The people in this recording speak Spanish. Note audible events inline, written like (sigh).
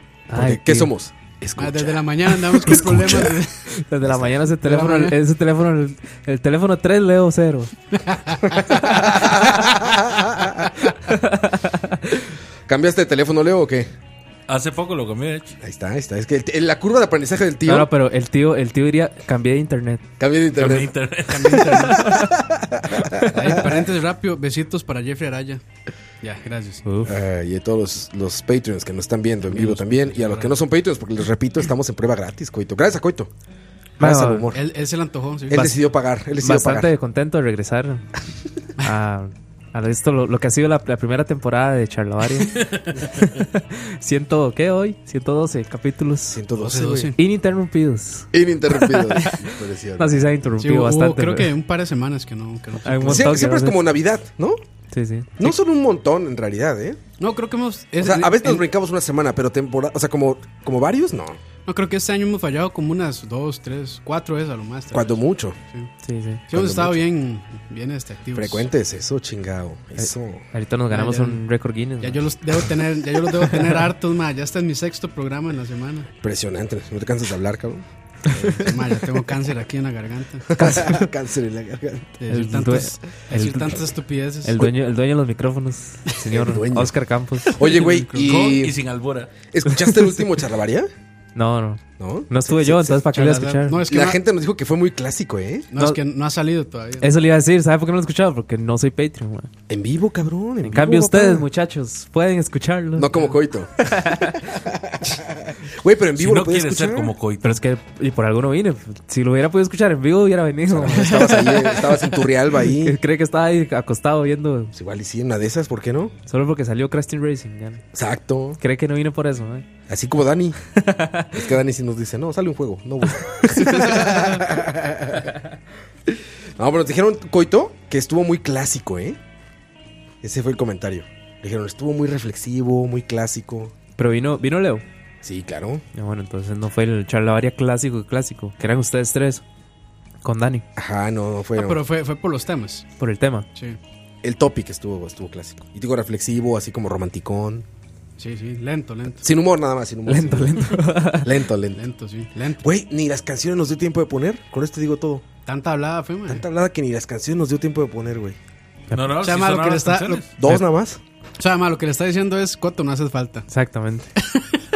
Porque, Ay, ¿Qué tío. somos? Ah, Escucha. desde la mañana andamos con problemas. de- Desde la mañana ese la teléfono, mañana. ese teléfono, el, el teléfono 3 leo 0. ¿Cambiaste de teléfono, Leo, o qué? Hace poco lo comí, de hecho. Ahí está, ahí está. Es que el t- la curva de aprendizaje del tío No, no, pero el tío, el tío diría, cambié de internet. cambia de internet. Comí internet. Ahí, paréntesis rápido, besitos para Jeffrey Araya. Ya, gracias. Uf. Ah, y a todos los, los Patreons que nos están viendo en vivo también. Y a los que no son Patreons, porque les repito, estamos en prueba gratis, Coito. Gracias a Coito. Gracias Bueno, al humor. Él, él se le antojó, sí. Él decidió pagar. Él decidió Bastante pagar. contento de regresar a, a esto, lo, lo que ha sido la, la primera temporada de Charlavaria. (laughs) Ciento, ¿qué hoy? 112 capítulos 112, 12. güey. ininterrumpidos. Ininterrumpido. (laughs) Impresionante. No, sí se ha Sí, interrumpido hubo- bastante. creo que pero- un par de semanas que no. que no- hay un Sie- montón que siempre es no como Navidad, ¿no? sé. Sí, sí. No son un montón en realidad, ¿eh? No, creo que hemos. O es- sea, a veces nos en- brincamos una semana, pero temporada. O sea, como, como varios, no. no, creo que este año hemos fallado como unas dos, tres, cuatro veces a lo más. tal Cuando vez. mucho. Sí, sí. Sí, hemos estado bien, bien este, activos. Frecuentes, eso, chingado. Eso. Ahorita nos ganamos Ah, ya. un récord Guinness. Ya ¿no? yo los debo tener, ya yo los debo tener hartos, ma. Ya este es mi sexto programa en la semana. Impresionante. No te cansas de hablar, cabrón. Ma, ya tengo cáncer aquí en la garganta. (laughs) Cáncer en la garganta. De decir El tantas, due- de decir el- tantas estupideces. El dueño, el dueño de los (laughs) micrófonos, señor El dueño. Oscar Campos. Oye, güey, Con y ¿y sin albora. ¿escuchaste el último charlavaria? No, no. ¿No? No estuve yo, entonces ¿para qué lo voy a escuchar? No, es que la no, gente nos dijo que fue muy clásico, ¿eh? no, es que no ha salido todavía. Eso le iba a decir, ¿sabe por qué no lo he escuchado? Porque no soy Patreon, man. En vivo, cabrón. En, En cambio, vivo, papá. ustedes, muchachos, pueden escucharlo. No como (laughs) coito. Güey, pero en Si vivo no lo puedes quieres ser escuchar. como coito. Pero es que, y por algo no vine. Si lo hubiera podido escuchar en vivo, hubiera venido. (laughs) man. Estabas ahí, (laughs) eh, estabas en Turrialba (laughs) ahí. Cree que estaba ahí acostado viendo. Pues igual y sí, una de esas, ¿por qué no? Solo porque salió Crash Team Racing. ya. Exacto. Cree que no vine por eso, ¿eh? man. Así como Dani. es que Dani sí nos dice, no, sale un juego, no voy. no, pero nos dijeron, Coito, que estuvo muy clásico, ¿eh? Ese fue el comentario. Dijeron, estuvo muy reflexivo, muy clásico. Pero vino, vino Leo. Sí, claro. Y bueno, entonces no fue el charlavaria clásico, clásico. Que eran ustedes tres. Con Dani, Ajá, no, no Ah, fueron. pero fue, fue por los temas. por el tema. Sí, El topic estuvo, estuvo clásico. Y digo reflexivo, así como romanticón. sí, sí. Lento, lento. Sin humor nada más, sin humor. Lento, sin humor. lento. (laughs) Lento, lento. Lento, sí. Lento. Güey, ni las canciones nos dio tiempo de poner. Con esto digo todo. Tanta hablada fue, ma. Tanta hablada que ni las canciones nos dio tiempo de poner, güey. No, no, O sea, si ma, lo sonaban que le las está, lo- canciones. Dos nada más. o sea, ma, lo que le está diciendo es, Coto, no haces falta. (laughs) Exactamente.